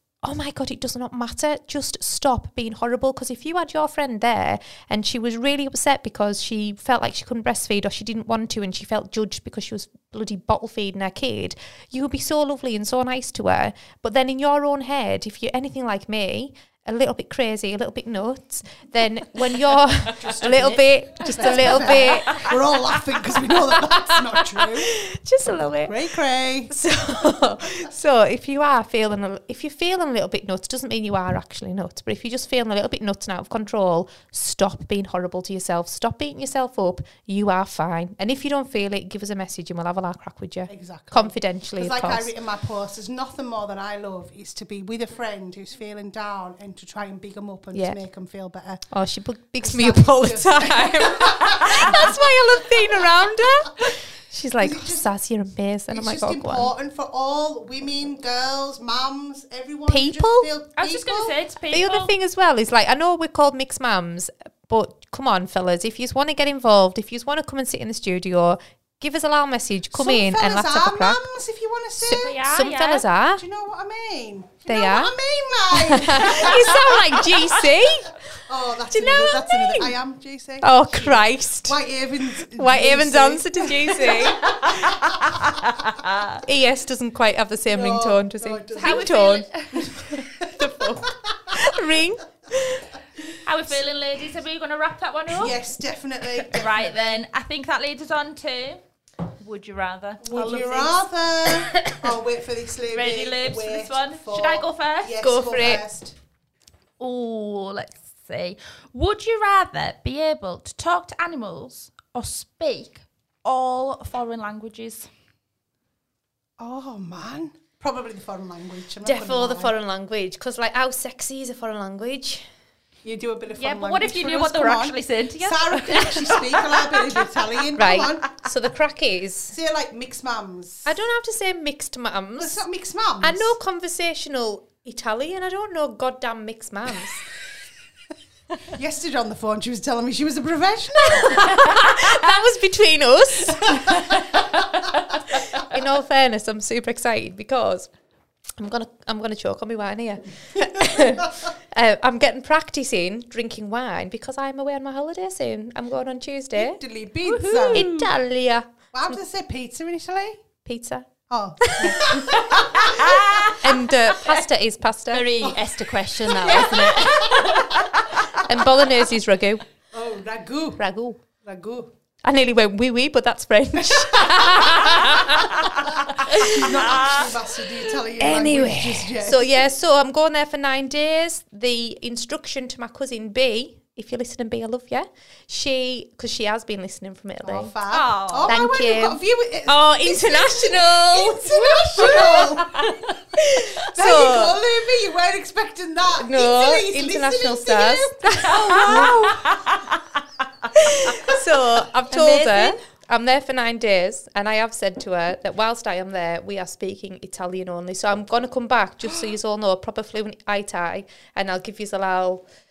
oh my God, it does not matter. Just stop being horrible. Because if you had your friend there and she was really upset because she felt like she couldn't breastfeed or she didn't want to and she felt judged because she was bloody bottle feeding her kid, you would be so lovely and so nice to her. But then in your own head, if you're anything like me, a little bit crazy, a little bit nuts, then when you're a little bit, just a little bit, We're all laughing because we know that that's not true. just a little bit. Cray cray. So, so if you are feeling a, if you're feeling a little bit nuts, doesn't mean you are actually nuts, but if you're just feeling a little bit nuts and out of control, stop being horrible to yourself. Stop beating yourself up. You are fine. And if you don't feel it, give us a message and we'll have a laugh crack with you. Exactly. Confidentially, of Because like I course. wrote in my post, there's nothing more that I love is to be with a friend who's feeling down and to try and big them up and Yeah. to make them feel better. oh, she bug- bigs It's me not up all the just- time. That's why I love being around her. She's like, oh, Is it just- Saz, you're amazing. I'm it's like, just oh, go on. important for all women, girls, mums, everyone. to just People? feel I was just going to people. say to people. The other thing as well is like I know we're called mixed mums, but come on, fellas, if you want to get involved, if you want to come and sit in the studio, give us a loud message, come Some in and fellas let's have are a crack. mums, if you want to So- say. are, Some yeah. fellas are. Do you know what I mean? Do you They know are. What I mean, mate. you sound like GC. oh, that's Do you know another, what I that's mean? another. I am GC. Oh Christ. White Evans. White Evans GC. answer to GC. ES E doesn't quite have the same No, ringtone, does no, it? it doesn't. How we ringtone. feeling- The fuck? Ring. How we feeling, ladies? Are we going to wrap that one up? Yes, definitely. Right then, I think that leads us on to Would You Rather? I Would love you these. rather? oh, wait for this, Libby. Ready, Libs, for this Wait one? Should I go first? Yes, Go go, for it. first. Oh, let's see. Would you rather be able to talk to animals or speak all foreign languages? Oh, man. Probably the foreign language. I'm not Deaf gonna all the lie. foreign language, because like how sexy is a foreign language? You do a bit of Yeah, foreign but what if language you for knew us, what they were come on. actually saying to you? Sarah can actually speak a little bit of Italian. Come Right. on. So the crack is Say like mixed mums. I don't have to say mixed mums. It's not mixed mums. I know conversational Italian. I don't know goddamn mixed mums. Yesterday on the phone, she was telling me she was a professional. that was between us. In all fairness, I'm super excited because I'm gonna I'm gonna choke on my wine here. uh, I'm getting practicing drinking wine because I'm away on my holiday soon. I'm going on Tuesday. Italy pizza. Italia How does it say pizza in Italy? pizza Oh, and uh, pasta is pasta Very Esther question, that wasn't it? and bolognese is ragu oh, ragu, ragu. ragu. I nearly went wee wee, but that's French. She's not Ah. actually mastered the Italian Anyway, language just yet. So yeah, so I'm going there for nine days. The instruction to my cousin B, if you're listening, B, I love you. She, because she has been listening from Italy. oh, Oh, fab. Oh, oh my thank word, you. We've got view- it's international! international. there you Oh. So- go, Libby. You weren't expecting that. No, Italy's listening international to stars. you. so I've told her Amazing. I'm there for nine days, and I have said to her that whilst I am there, we are speaking Italian only. So I'm going to come back just so you all know, proper fluent Itai, and I'll give you a little.